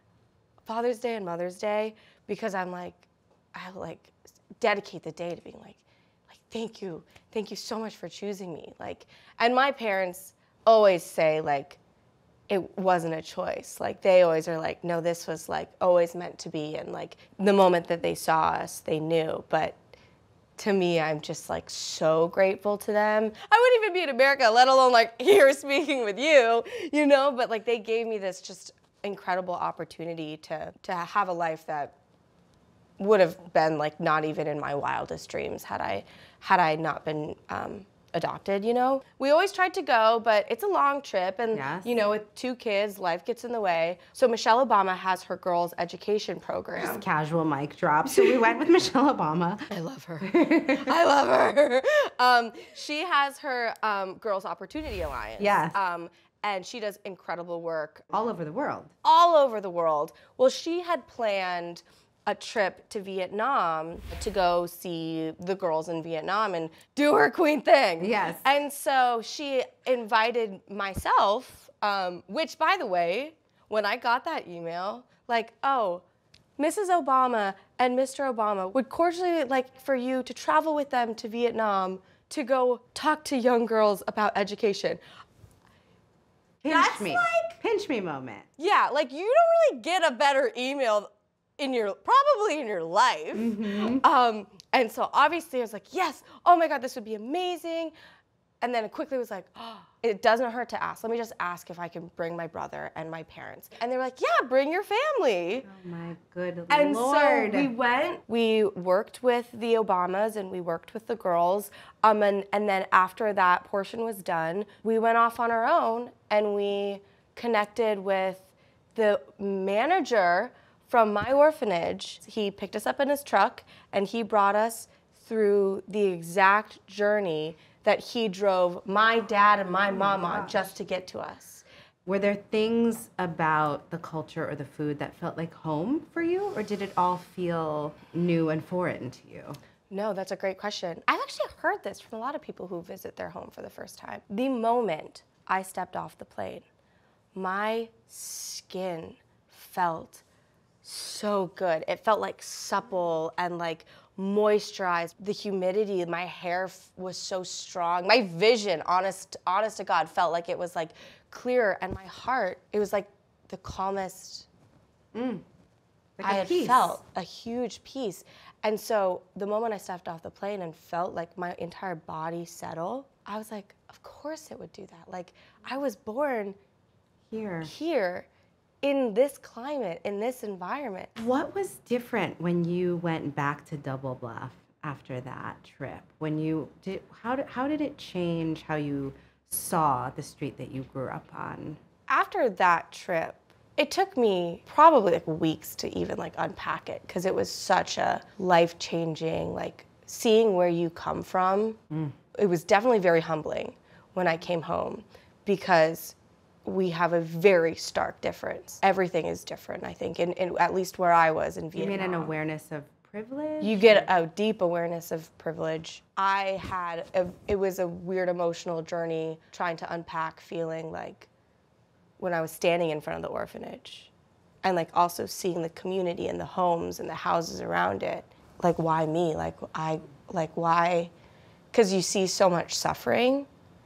Father's Day and Mother's Day because I'm like, I like dedicate the day to being like, like thank you, thank you so much for choosing me. Like, and my parents always say like, it wasn't a choice. Like they always are like, no, this was like always meant to be, and like the moment that they saw us, they knew. But to me, I'm just like so grateful to them. I wouldn't even be in America, let alone like here speaking with you, you know. But like they gave me this just incredible opportunity to to have a life that would have been like not even in my wildest dreams had I had I not been um, adopted. You know, we always tried to go, but it's a long trip, and Yes. you know, with two kids, life gets in the way. So Michelle Obama has her girls' education program. Casual mic drop. So we went with Michelle Obama. I love her. I love her. Um, she has her um, Girls Opportunity Alliance. Yes. Um, and she does incredible work All over the world. all over the world. Well, she had planned a trip to Vietnam to go see the girls in Vietnam and do her queen thing. Yes. And so she invited myself, um, which, by the way, when I got that email, like, oh, Mrs. Obama and Mr. Obama would cordially like for you to travel with them to Vietnam to go talk to young girls about education. Pinch That's me. like- Pinch me moment. Yeah, like you don't really get a better email in your probably in your life. Um, and so obviously I was like, yes, oh my god, this would be amazing. And then quickly was like, oh, it doesn't hurt to ask. Let me just ask if I can bring my brother and my parents. And they were like, yeah, bring your family. Oh my good And lord. so we went. We worked with the Obamas and we worked with the girls. Um, and, and then after that portion was done, we went off on our own and we connected with the manager from my orphanage. He picked us up in his truck and he brought us through the exact journey that he drove my dad and my oh mom on just to get to us. Were there things about the culture or the food that felt like home for you, or did it all feel new and foreign to you? No, that's a great question. I've actually heard this from a lot of people who visit their home for the first time. The moment I stepped off the plane, my skin felt so good. It felt like supple and like moisturized. The humidity, my hair f- was so strong. My vision, honest honest to God, felt like it was like clearer and my heart, it was like the calmest mm. Like I a had peace. felt a huge peace. And so the moment I stepped off the plane and felt like my entire body settle, I was like, of course it would do that. Like I was born Here. here in this climate, in this environment. What was different when you went back to Double Bluff after that trip? When you did, how did how did it change how you saw the street that you grew up on? After that trip, it took me probably like weeks to even like unpack it because it was such a life-changing like seeing where you come from. Mm. It was definitely very humbling when I came home because we have a very stark difference. Everything is different, I think, in, in at least where I was in You Vietnam. mean an awareness of privilege? You get a deep awareness of privilege. I had, a, it was a weird emotional journey trying to unpack feeling like when I was standing in front of the orphanage and like also seeing the community and the homes and the houses around it. Like, why me? Like, I, like, why? Because you see so much suffering